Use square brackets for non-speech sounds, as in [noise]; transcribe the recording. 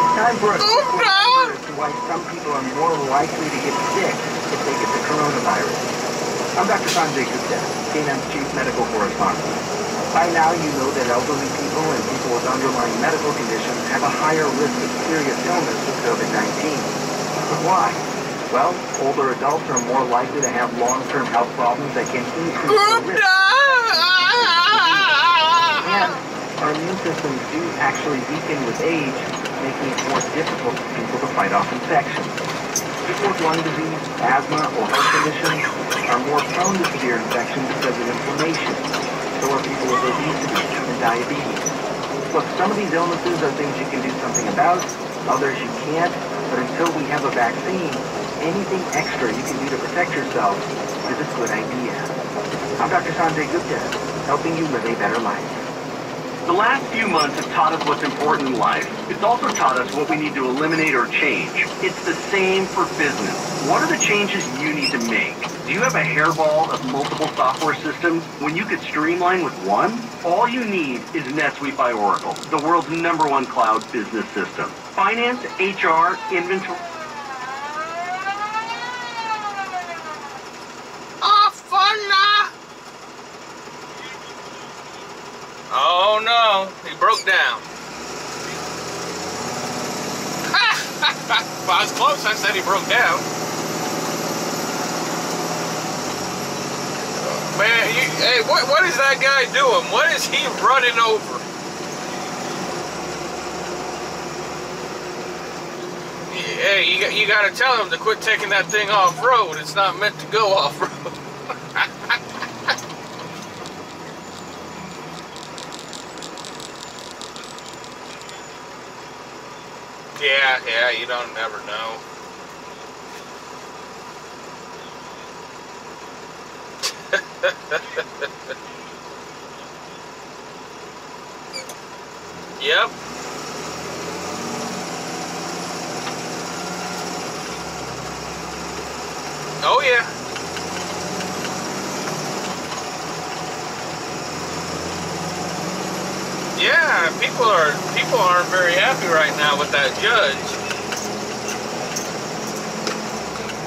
Time for a quick Gupta! to why some people are more likely to get sick if they get the coronavirus. I'm Dr. Sanjay Gupta, CNN's chief medical correspondent. By now, you know that elderly people and people with underlying medical conditions have a higher risk of serious illness with COVID-19. But why? Well, older adults are more likely to have long-term health problems that can increase the risk. And our immune systems do actually weaken with age, making it more difficult for people to fight off infections. People with lung disease, asthma, or heart conditions are more prone to severe infection because of inflammation. So are people with obesity and diabetes. Look, some of these illnesses are things you can do something about, others you can't, but until we have a vaccine, anything extra you can do to protect yourself is a good idea. I'm Dr. Sanjay Gupta, helping you live a better life. The last few months have taught us what's important in life. It's also taught us what we need to eliminate or change. It's the same for business. What are the changes you need to make? Do you have a hairball of multiple software systems when you could streamline with one? All you need is NetSuite by Oracle, the world's number one cloud business system. Finance, HR, inventory. Ah, fun Oh no, he broke down. [laughs] well, I was close. I said he broke down. Man, you, hey, what, what is that guy doing? What is he running over? Hey, you, you got to tell him to quit taking that thing off road. It's not meant to go off [laughs] road. Yeah, yeah, you don't never know. [laughs] yep. Oh yeah. Yeah, people are people aren't very happy right now with that judge.